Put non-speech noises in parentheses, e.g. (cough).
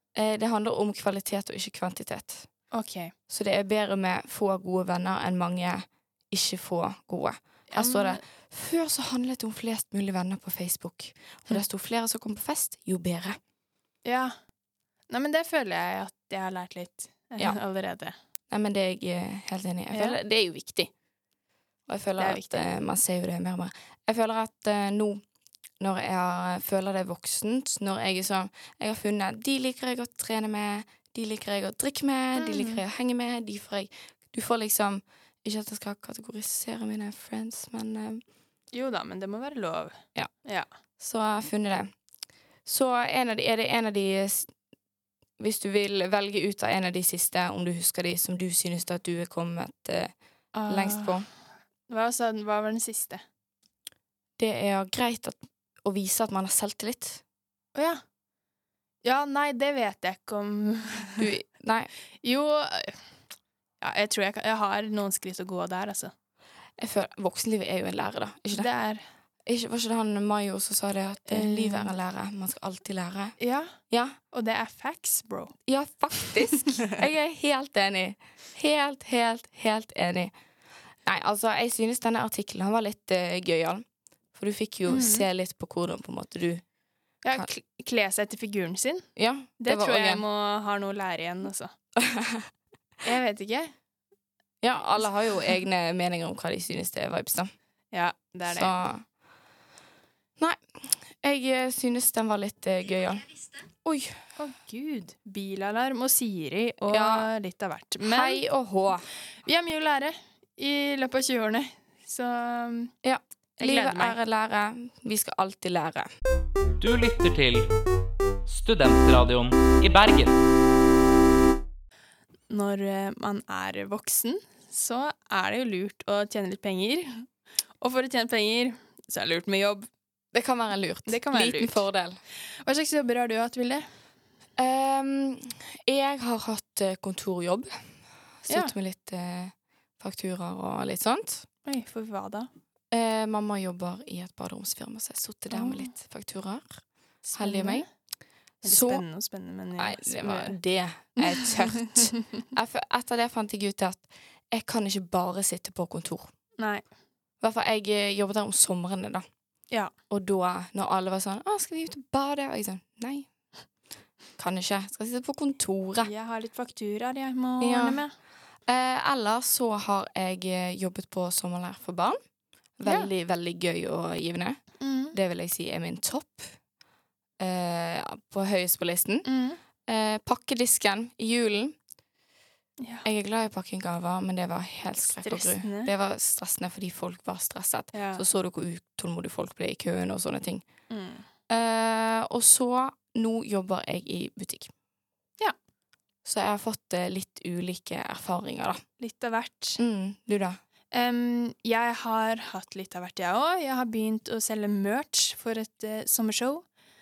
eh, det handler om kvalitet og ikke kvantitet. OK. Så det er bedre med få gode venner enn mange ikke få gode. Her står det Før så handlet det om flest mulig venner på Facebook. Og desto flere som kom på fest, jo bedre. Ja. Nei, men det føler jeg at jeg har lært litt eh, Ja. (laughs) allerede. Nei, men det er jeg eh, helt enig i. Jeg Ja. føler- Det er jo viktig. Og jeg føler Det er at viktig. eh, man ser jo det mer og mer. Jeg føler at eh, nå, når jeg har- eh, føler det er voksent, når jeg er sånn Jeg har funnet de liker jeg å trene med, de liker jeg å drikke med, Mm. de liker jeg å henge med, de får jeg Du får liksom Ikke at jeg skal kategorisere mine friends, men eh, Jo da, men det må være lov. så har jeg funnet det. Så en av de, er det en av de s- Hvis du vil velge ut av en av de siste, om du husker de, som du synes at du er kommet eh, lengst på Ah. Hva, sa, den- hva var den siste? Det er greit at, å vise at man har selvtillit. Å ja. Ja, nei, det vet jeg ikke om (laughs) (laughs) Du, nei, Jo ja, Jeg tror jeg, kan, jeg har noen skritt å gå der, altså. jeg føler, voksenlivet er jo en lære, da. Ikke det? Det er Ikke, var ikke det han Mayo som sa det, at eh, Eh. livet er en lære, man skal alltid lære? Ja. Ja, Og det er facts, bro. ja faktisk. (laughs) Jeg er helt enig. Helt, helt, helt enig. Nei, altså, jeg synes denne artikkelen han var litt eh, gøyal. For du fikk jo Mhm. se litt på hvordan på en måte du Ja, Kan- kl- Kle seg etter figuren sin. Ja, Det, var tror jeg også- må ha noe å lære igjen, (laughs) altså. Jeg vet ikke. Ja, alle har jo egne meninger om hva de synes det er vibes, da. Ja, det er det. Så Nei. Jeg eh, synes den var litt eh, gøyal. Oi. Å gud. Bilalarm og Siri og Ja. litt av hvert. Men Hei og hå. vi har mye å lære. i løpet av 20-årene. Så um, Ja. jeg gleder Livet meg. er å lære. Vi skal alltid lære. Du lytter til Studentradioen i Bergen. Når eh, man er voksen, så er det jo lurt å tjene litt penger. Og for å tjene penger, så er det lurt med jobb. Det kan være lurt. Det kan være Liten lurt. fordel. Hva slags jobber har du hatt, Vilde? Ehm, jeg har hatt eh, kontorjobb. Ja. Sittet med litt eh, fakturaer og litt sånt. Oi, for hva da? Eh, mamma jobber i et baderomsfirma, så jeg sittet der med Ah. litt fakturaer. Spennende. Heldig meg. Eller Så spennende og spennende, men Nei, det var spennende. det er tørt. (laughs) Jeg fø- Etter det fant jeg ut at jeg kan ikke bare sitte på kontor. Nei. I hvert fall jeg eh, jobbet der om somrene, da. Ja. Og da, når alle var sånn 'Å, skal vi ut og bade?' Og jeg sånn Nei. Kan ikke. Jeg skal sitte på kontoret. Jeg har litt fakturaer jeg må Ja. ordne med. Eh, ellers så har jeg eh, jobbet på sommerleir for barn. Veldig, veldig gøy og givende. Mm. Det vil jeg si er min topp. Eh, ja, på høyest på listen. Mm. Eh, pakkedisken i julen. Ja. Jeg er glad i pakkegaver, men det var helt skrekk og gru. Stressende. Det var stressende fordi folk var stresset. Ja. Så så du hvor utålmodige folk ble i køen og sånne ting. Mm. Eh, og så nå jobber jeg i butikk. Ja. Så jeg har fått eh, litt ulike erfaringer, da. Litt av hvert. Mm, du, da? Em, jeg har hatt litt av hvert, jeg òg. Jeg har begynt å selge merch for et eh, sommershow.